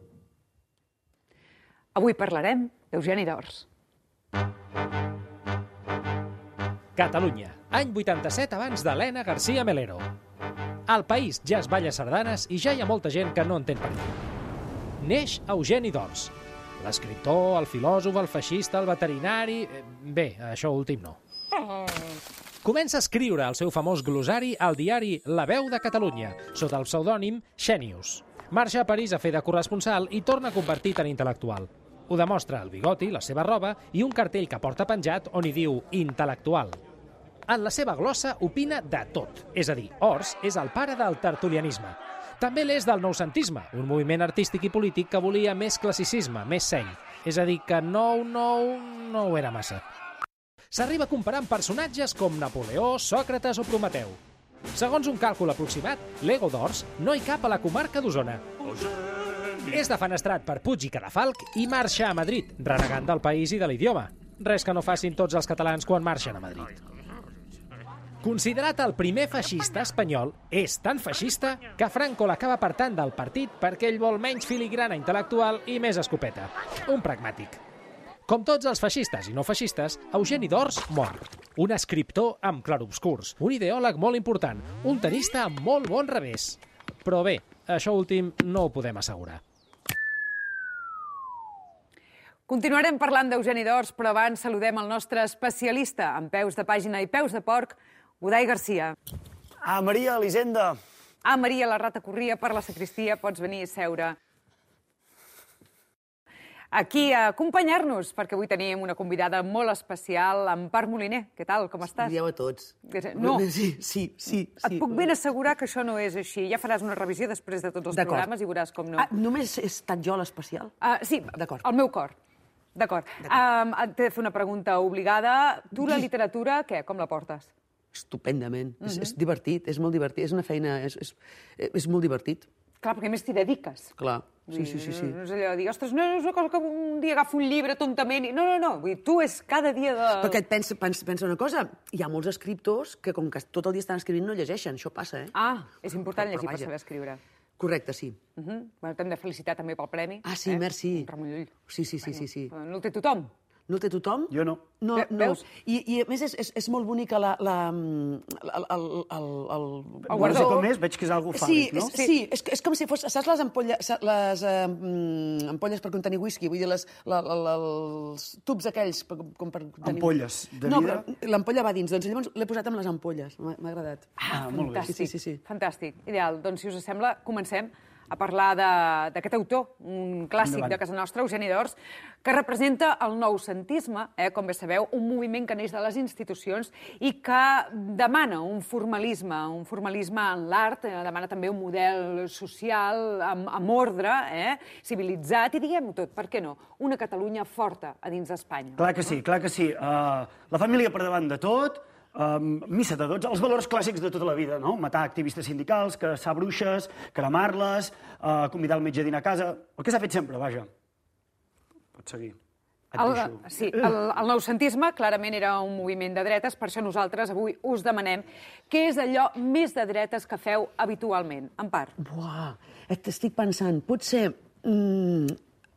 Avui parlarem d'Eugeni d'Ors. Catalunya, any 87 abans d'Helena García Melero. Al país ja es balla sardanes i ja hi ha molta gent que no entén per què. Neix Eugeni d'Ors, l'escriptor, el filòsof, el feixista, el veterinari... eh, Bé, això últim no. Comença a escriure el seu famós glosari al diari La Veu de Catalunya, sota el pseudònim Xenius. Marxa a París a fer de corresponsal i torna convertit en intel·lectual. Ho demostra el bigoti, la seva roba i un cartell que porta penjat on hi diu «intel·lectual». En la seva glossa opina de tot, és a dir, Ors és el pare del tertulianisme. També l'és del noucentisme, un moviment artístic i polític que volia més classicisme, més seny. És a dir, que nou-nou no ho era massa s'arriba a comparar amb personatges com Napoleó, Sòcrates o Prometeu. Segons un càlcul aproximat, l'Ego d'Ors no hi cap a la comarca d'Osona. És defenestrat per Puig i Cadafalc i marxa a Madrid, renegant del país i de l'idioma. Res que no facin tots els catalans quan marxen a Madrid. Considerat el primer feixista espanyol, és tan feixista que Franco l'acaba apartant del partit perquè ell vol menys filigrana intel·lectual i més escopeta. Un pragmàtic. Com tots els feixistes i no feixistes, Eugeni d'Ors mor. Un escriptor amb clarobscurs, un ideòleg molt important, un tenista amb molt bon revés. Però bé, això últim no ho podem assegurar. Continuarem parlant d'Eugeni d'Ors, però abans saludem el nostre especialista en peus de pàgina i peus de porc, Godai Garcia. Ah, Maria Elisenda. Ah, Maria, la rata corria per la sacristia, pots venir a seure aquí a acompanyar-nos, perquè avui tenim una convidada molt especial, Empar Moliner. Què tal, com estàs? Dieu a tots. No, Sí, sí, sí. sí. et puc ben assegurar que això no és així. Ja faràs una revisió després de tots els D'acord. programes i veuràs com no. Ah, només és tant jo l'especial? Ah, sí, D'acord. el meu cor. D'acord. Um, et he de fer una pregunta obligada. Tu la literatura, què, com la portes? Estupendament. Mhm. és, és divertit, és molt divertit. És una feina... És, és, és molt divertit, Clar, perquè a més t'hi dediques. clar. Sí, Vull sí, dir, sí. no- sí. No és allò de dir, ostres, no, no és una cosa que un dia agafo un llibre tontament... i- No, no, no, vull dir, tu és cada dia de... Perquè et pensa, pensa, pensa una cosa, hi ha molts escriptors que com que tot el dia estan escrivint no llegeixen, això passa, eh? Ah, és important Però- llegir però per vaja. saber escriure. Correcte, sí. Uh -huh. bueno, T'hem de felicitar també pel premi. eh? Ah, sí, merci. Ramon Llull. Sí, sí, sí, sí, sí. No el té tothom. No el té tothom? Jo no. No, Ve- no. veus? I, I a més és, és, és molt bonica la... la, la el, el, el, el, El No guardó. sé com és, veig que és algo Sí, fàl·lic, és, no? Sí. sí. sí és, és com si fos... Saps les, ampolla, sa- les eh, mm, ampolles per contenir whisky? Vull dir, les, la, la, la, els tubs aquells per, com per contenir... Ampolles de no, vida? però l'ampolla va dins. Doncs llavors l'he posat amb les ampolles. M'ha m'ha agradat. Ah, molt bé. Fantàstic, Sí, sí, sí. fantàstic. Ideal. Doncs, si us sembla, comencem a parlar de- d'aquest autor, un clàssic Endavant. de casa nostra, Eugeni d'Ors, que representa el noucentisme, eh, com bé sabeu, un moviment que neix de les institucions i que demana un formalisme, un formalisme en l'art, eh, demana també un model social amb, amb ordre, eh, civilitzat, i diguem-ho tot, per què no? Una Catalunya forta a dins d'Espanya. Clar que sí, clar que sí. Uh, la família per davant de tot, um, missa de tots, els valors clàssics de tota la vida, no? Matar activistes sindicals, caçar bruixes, cremar-les, uh, convidar el metge a dinar a casa... El que s'ha fet sempre, vaja. Pots seguir. Et El, deixo. sí, el, el noucentisme clarament era un moviment de dretes, per això nosaltres avui us demanem què és allò més de dretes que feu habitualment, en part. Buah, et estic pensant. Potser, mm,